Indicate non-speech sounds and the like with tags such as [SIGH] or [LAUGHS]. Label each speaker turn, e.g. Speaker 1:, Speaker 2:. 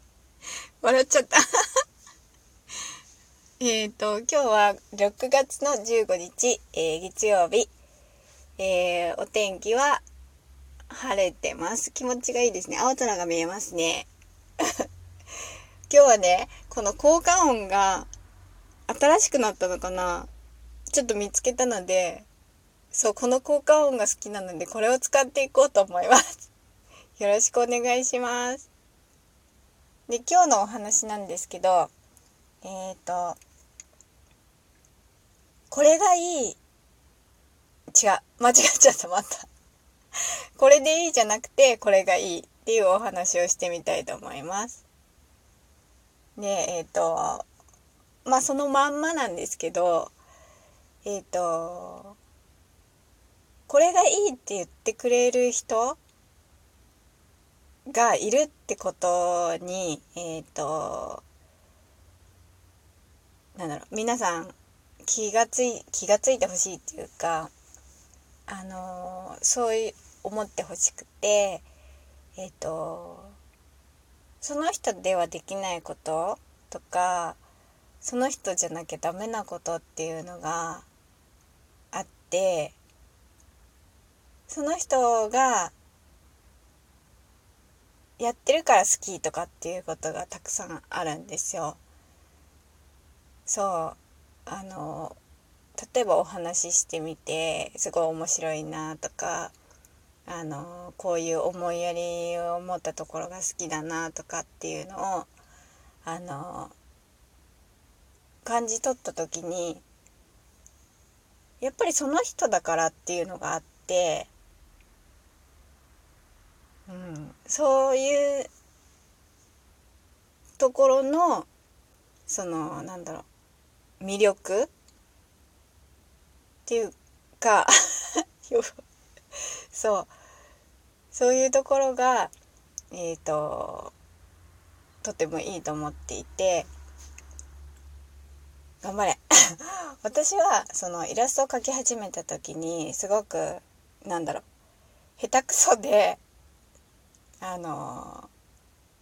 Speaker 1: 笑っちゃった [LAUGHS] えっと、今日は6月の15日、えー、月曜日。えー、お天気は晴れてます。気持ちがいいですね。青空が見えますね。[LAUGHS] 今日はね、この効果音が新しくなったのかなちょっと見つけたので、そう、この効果音が好きなので、これを使っていこうと思います。よろしくお願いします。で、今日のお話なんですけど、えっ、ー、と、これがいい。違う。間違っちゃった、また。これでいいじゃなくて、これがいいっていうお話をしてみたいと思います。で、えっ、ー、と、まあそのまんまなんですけど、えっ、ー、と、これがいいって言ってくれる人がいるってことに、えっ、ー、と、なんだろう、皆さん気がつい、気がついてほしいっていうか、あのそういう思ってほしくて、えっ、ー、と、その人ではできないこととか、その人じゃなきゃダメなことっていうのがあって、その人がやってるから好きとかっていうことがたくさんあるんですよ。そうあの例えばお話ししてみてすごい面白いなとかあのこういう思いやりを持ったところが好きだなとかっていうのをあの感じ取った時にやっぱりその人だからっていうのがあってうん、そういうところのそのなんだろう魅力っていうか [LAUGHS] そう。そういうところがえっ、ー、ととてもいいと思っていて頑張れ。[LAUGHS] 私はそのイラストを描き始めた時にすごくなんだろう下手くそであの